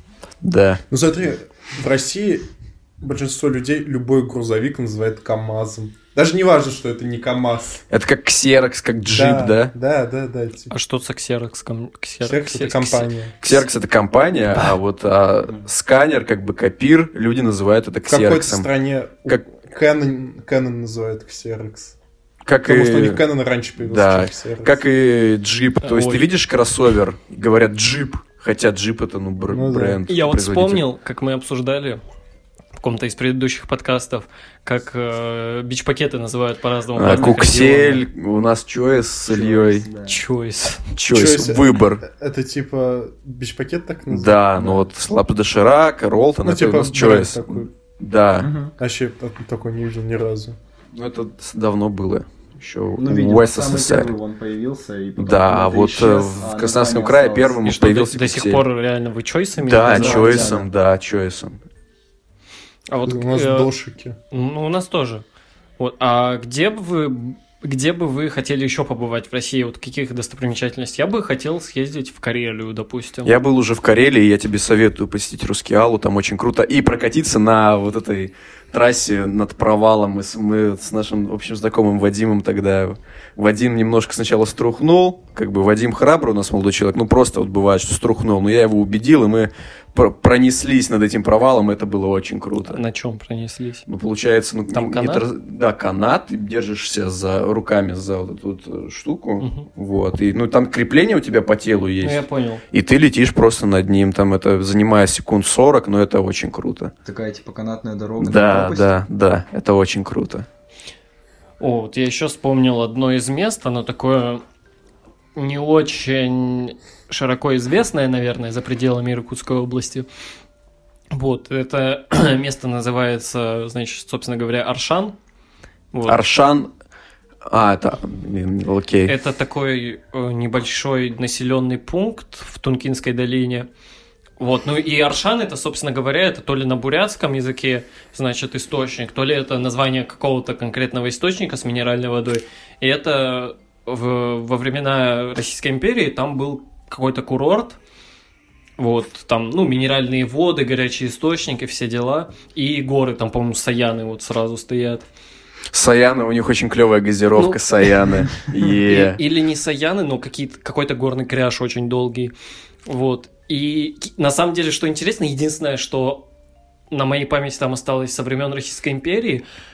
Да. Ну смотри, в России большинство людей любой грузовик называет КамАЗом. Даже не важно, что это не КамАЗ. Это как ксерокс, как джип, да? Да, да, да. типа. А что со Xerox? ком- Xerox- Ксерокс это Xerox- компания. Ксерокс это компания, а вот а, сканер, как бы копир, люди называют это В какой-то ксероксом. стране Как- Canon, Canon называют Ксерокс. Как Потому что у них и, Canon раньше появился, да, чем Xerox. как и джип. То есть ты Ой. видишь кроссовер, говорят джип, хотя джип это ну, бр- Ну да. бренд. Я вот производитель. вспомнил, как мы обсуждали в каком-то из предыдущих подкастов, как э, бич-пакеты называют по-разному. в А, разных регионах. Куксель, у нас Чойс с Ильей. Да. Choice. Чойс, Choice. выбор. Это типа бич-пакет так называется? Да, ну вот Слаб Доширак, Ролтон, Ну, это у типа, нас бренд Чойс. такой. Да, Вообще так- такого не видел ни разу. ну это с- давно было. Еще Ну, в видимо, самый СССР. первый он появился. И потом Да, а куда-то вот э, исчез, а в название Краснодарском крае осталось. первым И Ну, что, до, появился до сих куксель. пор реально вы чойсами? Да, Да, Чойсом, да, Чойсом. А вот, у нас э, дошики. ну, у нас тоже. Вот. А где бы вы где бы вы хотели еще побывать в России? Вот каких достопримечательностей? Я бы хотел съездить в Карелию, допустим. Я был уже в Карелии, я тебе советую посетить Русский Алу, там очень круто. И прокатиться на вот этой трассе над провалом. Мы с, мы с нашим общим знакомым Вадимом тогда... Вадим немножко сначала струхнул, как бы Вадим храбрый у нас молодой человек, ну просто вот бывает, что струхнул, но я его убедил, и мы пр- пронеслись над этим провалом, это было очень круто. На чем пронеслись? Ну, получается, ну, Там не канат? тор- да, канат, ты держишься за руками за вот эту вот э, штуку, Мгм. вот, и, ну, там крепление у тебя по телу есть. Ну, я понял. И ты летишь просто над ним, там это занимает секунд 40, но это очень круто. Такая типа канатная дорога. на Да, пропасть. да, да, это очень круто. О, вот я еще вспомнил одно из мест, оно такое не очень широко известное, наверное, за пределами Иркутской области. Вот, это место называется, значит, собственно говоря, Аршан. Вот. Аршан. А, это... блин, Окей. Это такой э, небольшой населенный пункт в Тункинской долине. Вот, ну и Аршан это, собственно говоря, это то ли на бурятском языке, значит, источник, то ли это название какого-то конкретного источника с минеральной водой. И это в- во времена Российской империи там был какой-то курорт, вот, там, ну, минеральные воды, горячие источники, все дела. И горы, там, по-моему, Саяны вот сразу стоят. Саяна, у них очень клевая газировка Ну. Саяны. И- Е. или не Саяны, но какие-то, какой-то горный кряж очень долгий. Вот. И ки- на самом деле, что интересно, единственное, что на моей памяти там осталось со времен Российской империи,